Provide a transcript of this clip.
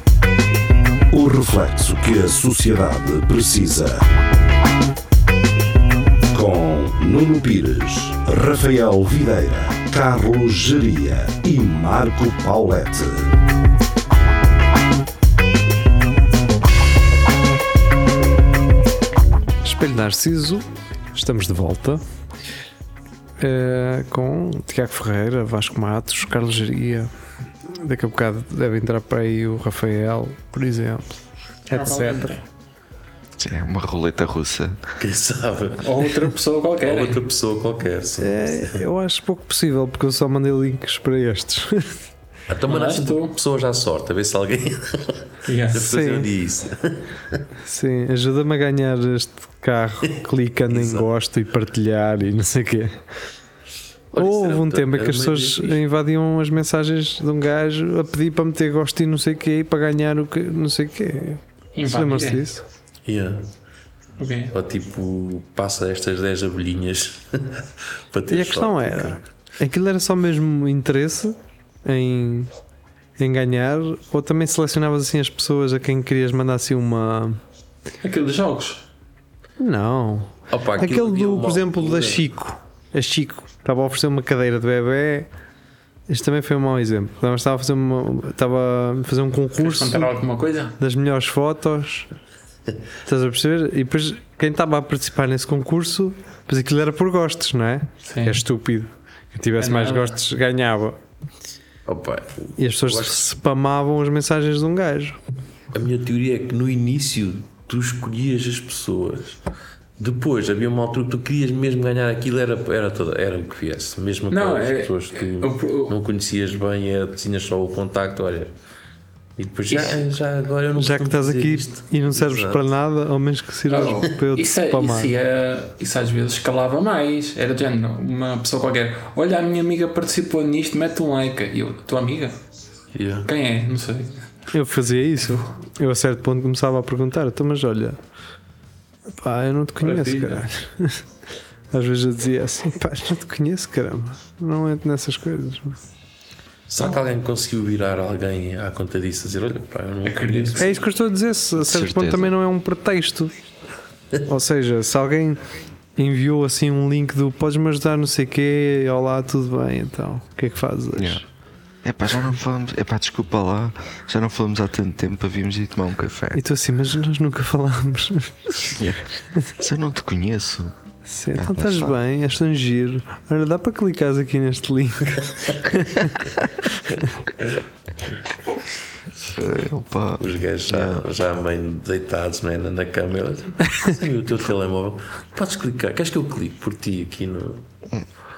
O reflexo que a sociedade precisa. Com Nuno Pires, Rafael Videira, Carlos Geria e Marco Paulette. Espelho Narciso, estamos de volta. eh, com Tiago Ferreira, Vasco Matos, Carlos Geria. Daqui a bocado deve entrar para aí o Rafael, por exemplo, etc. É uma roleta russa. Quem sabe? Ou outra pessoa qualquer. Ou hein? É. outra pessoa qualquer. Sim. Eh, eu acho pouco possível porque eu só mandei links para estes. Então mandaste Não é? tu pessoas à sorte, a ver se alguém Yeah. Sim. fazia isso. Sim, ajuda-me a ganhar este carro clicando em Exato. gosto e partilhar e não sei o quê. Olha, isso Houve era um muito- tempo em que era as uma ideia pessoas fixe. invadiam as mensagens de um gajo a pedir para meter gosto e não sei o quê e para ganhar o que não sei o quê. Invadir, Lembram-se é. disso? Yeah. O quê? Ou tipo, passa estas 10 abelhinhas para ter E a questão sorte. era: aquilo era só mesmo interesse em, em ganhar ou também selecionavas assim as pessoas a quem querias mandar assim uma. Aquilo dos jogos. Não. é, Opa, aquilo é Aquele havia do, uma por exemplo, da altura- Chico. A Chico estava a oferecer uma cadeira de bebê. Este também foi um mau exemplo. Estava- Estava a fazer, uma, estava a fazer um Queres concurso contar alguma coisa? das melhores fotos. Estás a perceber? E depois, quem estava a participar nesse concurso, pois aquilo era por gostos, não é? Sim. É estúpido. Quem tivesse É mais nada. gostos ganhava. Opa, E as pessoas Eu acho- spamavam as mensagens de um gajo. a minha teoria é que no início tu escolhias as pessoas. Depois havia uma altura que tu querias mesmo ganhar aquilo, era, era, toda, era o que viesse. Mesmo Não, aquelas é- pessoas que o- o- não conhecias bem, era, tinhas só o contacto, olha. E depois já, Isso- já agora eu não Já que costumo estás fazer aqui isto. e não serves Exato. Ah, para nada, ao menos que sirvas Oh, para eu te isso, é- spamar. isso é- isso às vezes escalava mais. Era do género, uma pessoa qualquer. Olha, a minha amiga participou nisto, mete um like. E eu, tua amiga? Yeah. Quem é? Não sei. Eu fazia isso. Eu a certo ponto começava a perguntar: então, mas olha, pá, eu não te conheço, Partilha. caralho. Às vezes eu dizia assim: pá, não te conheço, caramba. Não entro nessas coisas. Será que alguém conseguiu virar alguém à conta disso? Dizer, olha, pá, eu não Acredito. acredito. É isso que eu estou a dizer. se A certo Certeza. ponto também não é um pretexto. Ou seja, se alguém enviou assim um link do podes-me ajudar, não sei o quê, olá, tudo bem, então, o que é que fazes? Yeah. Epá, já não falamos. Epá, desculpa lá. Já não falamos há tanto tempo. Havíamos de tomar um café. E tu assim, mas nós nunca falámos. Se eu não te conheço. Sim, Ah, então estás bem, és tão giro. Olha, dá para clicares aqui neste link. Opa. Os gajos já, já meio deitados né, na- na cama. Eu, Sim, o teu telemóvel. Podes clicar. Queres que eu clique por ti aqui no.